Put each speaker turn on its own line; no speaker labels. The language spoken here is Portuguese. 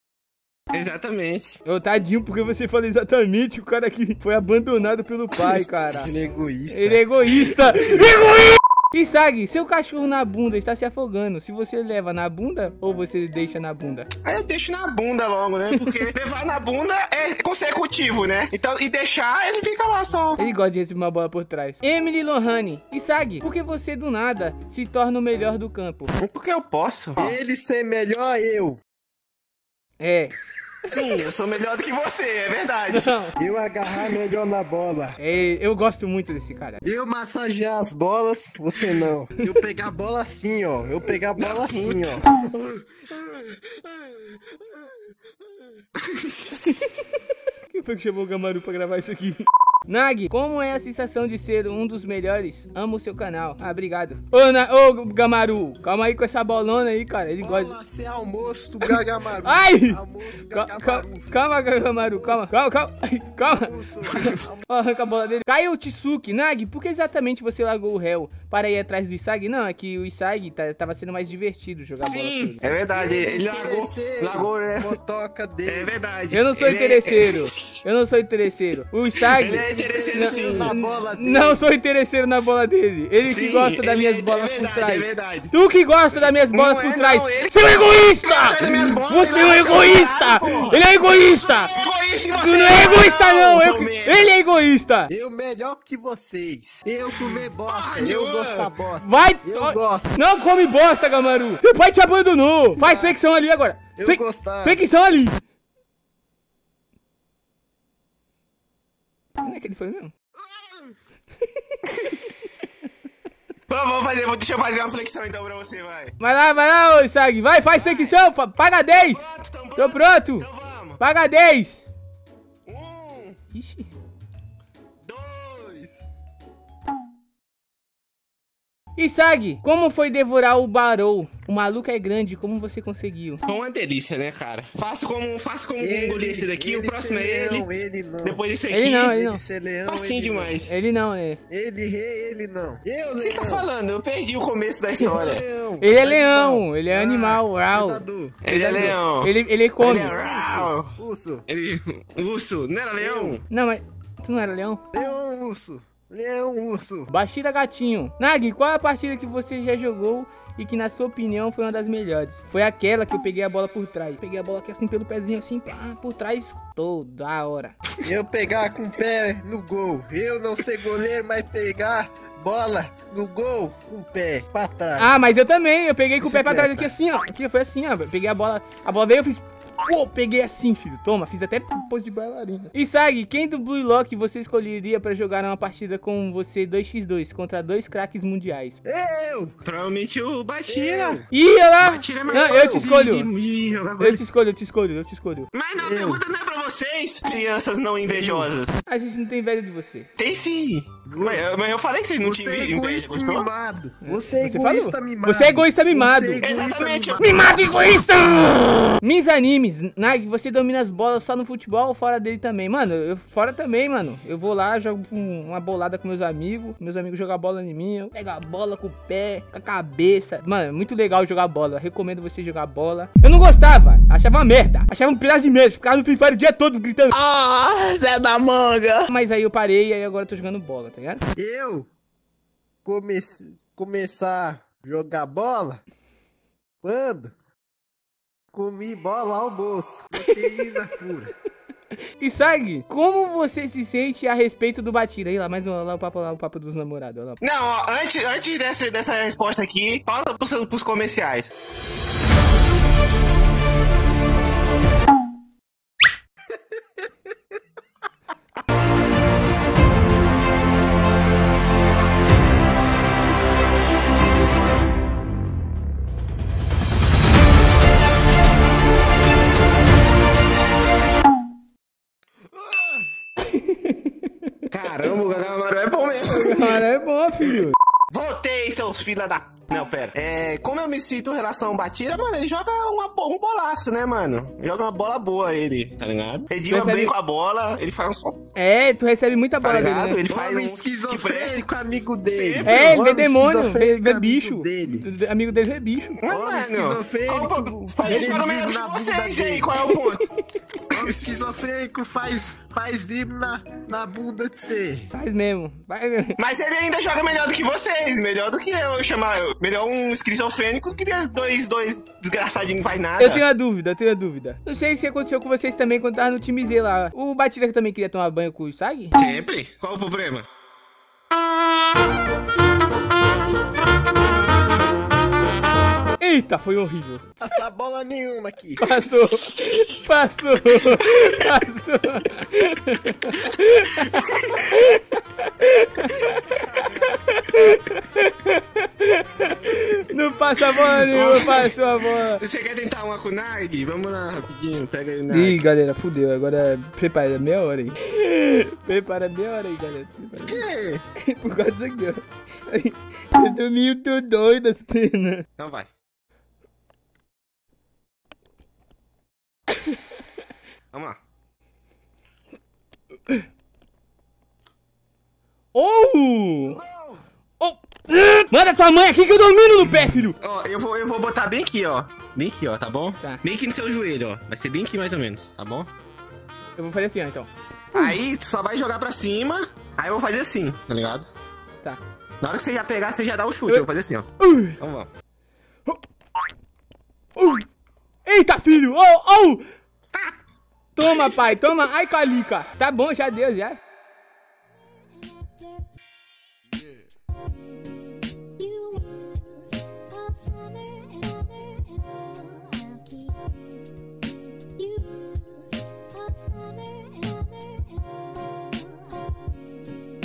Exatamente.
Ô, tadinho, porque você fala exatamente o cara que foi abandonado pelo pai, cara.
Ele é egoísta.
Ele é egoísta. egoísta! E Sag, seu cachorro na bunda está se afogando. Se você leva na bunda ou você deixa na bunda?
Aí eu deixo na bunda logo, né? Porque levar na bunda é consecutivo, né? Então, e deixar, ele fica lá só.
Ele gosta de receber uma bola por trás. Emily Lohane. E Sag, por que você do nada se torna o melhor do campo?
Porque eu posso.
Ele ser melhor, eu.
É.
Sim, eu sou melhor do que você, é verdade.
Não.
Eu agarrar melhor na bola.
É, eu gosto muito desse cara.
Eu massagear as bolas, você não. Eu pegar a bola assim, ó. Eu pegar a bola assim, ó.
Quem foi que chamou o Gamaru pra gravar isso aqui? Nag, como é a sensação de ser um dos melhores? Amo o seu canal. Ah, obrigado. Ô, Na... Ô Gamaru, calma aí com essa bolona aí, cara. Ele gosta.
Bola ser almoço do Gagamaru.
Ai!
Almoço do
Cal- cal-
Gagamaru.
Calma, Gamaru, calma, calma, calma, calma. Ó, arranca a bola dele. Caio Tsuki, Nag, por que exatamente você largou o réu para ir atrás do Isag? Não, é que o Isag tá- tava sendo mais divertido jogar bola
Sim, é verdade. Ele largou, largou, né?
Motoca
É
dele.
verdade.
Eu não sou
Ele é-
interesseiro. Eu não sou interesseiro. O Isag.
É interesseiro,
na bola dele.
Não sou interesseiro na bola dele. Ele que
Sim,
gosta das minhas
é-
bolas
é
por
verdade,
trás.
é verdade.
Tu que gosta das minhas bolas
Não
por
é,
trás.
não, ele-
Seu egoísta! Você é um
é
egoísta!
caralho, porra.
Ele é egoísta! Tu
você
não é egoísta, não! Eu-. Ele é egoísta!
Eu melhor que vocês. Eu comer bosta. Eu gosto da bosta.
Vai!
Eu gosto.
Não come bosta, Gamaru! Seu pai te abandonou! Faz flexão ali agora!
Eu gostava.
Flexão ali! Não é que ele foi mesmo?
Vamos, fazer, vou- deixa eu fazer uma flexão então pra você, vai.
Vai lá, vai lá, ô Isag! Vai, faz flexão! Paga 10!
Pronto, tamo
Tô pronto!
Então vamos.
Paga 10! Isag, como foi devorar o Barou? O maluco é grande, como você conseguiu?
Foi uma delícia, né, cara? Faço como, faço como
Ele-
engolir esse daqui, o
ele
próximo é ele.
leão, ele não.
Depois esse aqui.
Ele não, ele
Ele
não.
ser leão,
Facinho
ele
demais.
Ele não, é.
não. Ele rei, ele não. Eu,
O que tá
leão.
falando? Eu perdi o começo da história.
Leão.
Ele é leão, ele é animal, uau.
Predador.
Ele é leão.
Ele, ele come.
Ele é rau.
Urso.
Ele. Urso, não era leão?
Não, mas. Tu não era leão?
Leão, urso. Leão, urso.
Bashira Gatinho. Nag, qual é a partida que você já jogou e que, na sua opinião, foi uma das melhores? Foi aquela que eu peguei a bola por trás. Peguei a bola aqui assim pelo pezinho assim, pá, por trás toda hora.
Eu pegar com o pé no gol. Eu não ser goleiro, mas pegar bola no gol com o pé pra trás.
Ah, mas eu também, eu peguei com o pé pra trás aqui assim, ó. Aqui foi assim, ó. Peguei a bola, a bola veio, eu fiz. Pô, peguei assim, filho. Toma, fiz até pose de bailarina. E Sag, quem do Blue Lock você escolheria pra jogar uma partida com você 2x2 contra dois craques mundiais?
Eu!
Provavelmente o Batira.
Ih, olha lá!
Batira é mais
Não, eu te escolho. Eu te escolho, eu te escolho, eu te escolho.
Mas não, a pergunta não é pra vocês, crianças não invejosas.
A gente não tem inveja de você.
Tem sim. Mas, mas eu falei que vocês não
Você
tinham
é
inveja,
egoísta mimado. Você é
Você
egoísta
falou.
mimado.
Você é egoísta mimado.
Você é egoísta
Exatamente.
mimado.
Mimado egoísta! Mis animes, Nag, você domina as bolas só no futebol ou fora dele também? Mano, eu fora também, mano. Eu vou lá, jogo um- uma bolada com meus amigos. Meus amigos jogam bola em mim. Eu pego a bola com o pé, com a cabeça. Mano, é muito legal jogar bola. Recomendo você jogar bola. Eu não gostava, achava uma merda. Achava um pedaço de merda. Ficava no Free Fire o dia todo gritando.
Ah, Zé da Manga.
Mas aí eu parei e aí agora eu tô jogando bola, tá ligado?
Eu comece... começar a jogar bola quando comi bola ao almoço. Proteína pura.
E Sag, como você se sente a respeito do Batira? Aí lá, mais um, lá o papo, lá o papo dos namorados. Lá.
Não, ó, antes, antes dessa, dessa resposta aqui, pausa pros, pros comerciais. Caramba, o Gagamaru é bom mesmo.
Cara, é bom, filho.
Voltei, seus filha da. Não, pera. É, como eu me sinto em relação ao Batira, mano, ele joga uma, um bolaço, né, mano? Joga uma bola boa ele, tá ligado? Edinho
Percebe-
bem com a bola, ele faz um som,
É, tu recebe muita
tá
bola dele,
ligado?
né?
Ele faz um
esquizofrênico, amigo dele.
Sempre.
É, ele vê demônio, vê, vê bicho.
Dele.
Amigo dele vê bicho.
Mas, mano,
esquizofrênico
qual- que
bunda
vocês aí,
dele.
qual é o ponto?
Homem esquizofrênico faz, faz livro na, na bunda de você.
Faz mesmo. Vai mesmo.
Mas ele ainda joga melhor do que vocês, melhor do que eu chamar. Melhor um esquizofrênico que dois, dois desgraçadinhos não faz nada.
Eu tenho uma dúvida, eu tenho uma dúvida. Não sei se aconteceu com vocês também quando tava no time Z lá. O que também queria tomar banho com o Sag?
Sempre? Qual o problema?
Eita, foi horrível.
Passa bola nenhuma aqui.
Passou. Passou. Passou. Não passa a bola nenhuma, passou a bola.
Você quer tentar uma com o Nag? Vamos lá, rapidinho, pega aí o Nag.
Ih, galera, fudeu. Agora prepara meia hora aí. Prepara meia hora aí, galera. Prepara.
Que?
Por causa disso aqui, ó. Eu tô meio tô doido as penas.
Então vai. Vamos lá.
Oh! Oh! Manda tua mãe aqui que eu domino no pé, filho!
Ó, eu vou, eu vou botar bem aqui, ó. Bem aqui, ó, tá bom?
Tá.
Bem aqui no seu joelho, ó. Vai ser bem aqui mais ou menos, tá bom?
Eu vou fazer assim, ó, então.
Aí tu só vai jogar pra cima. Aí eu vou fazer assim, tá ligado?
Tá.
Na hora que você já pegar, você já dá o chute.
Eu-
Eu vou fazer assim, ó.
Uh,
Vamos
Eita, filho! Oh, oh! Toma, pai, toma. Ai, calica. Tá bom, já deu, já.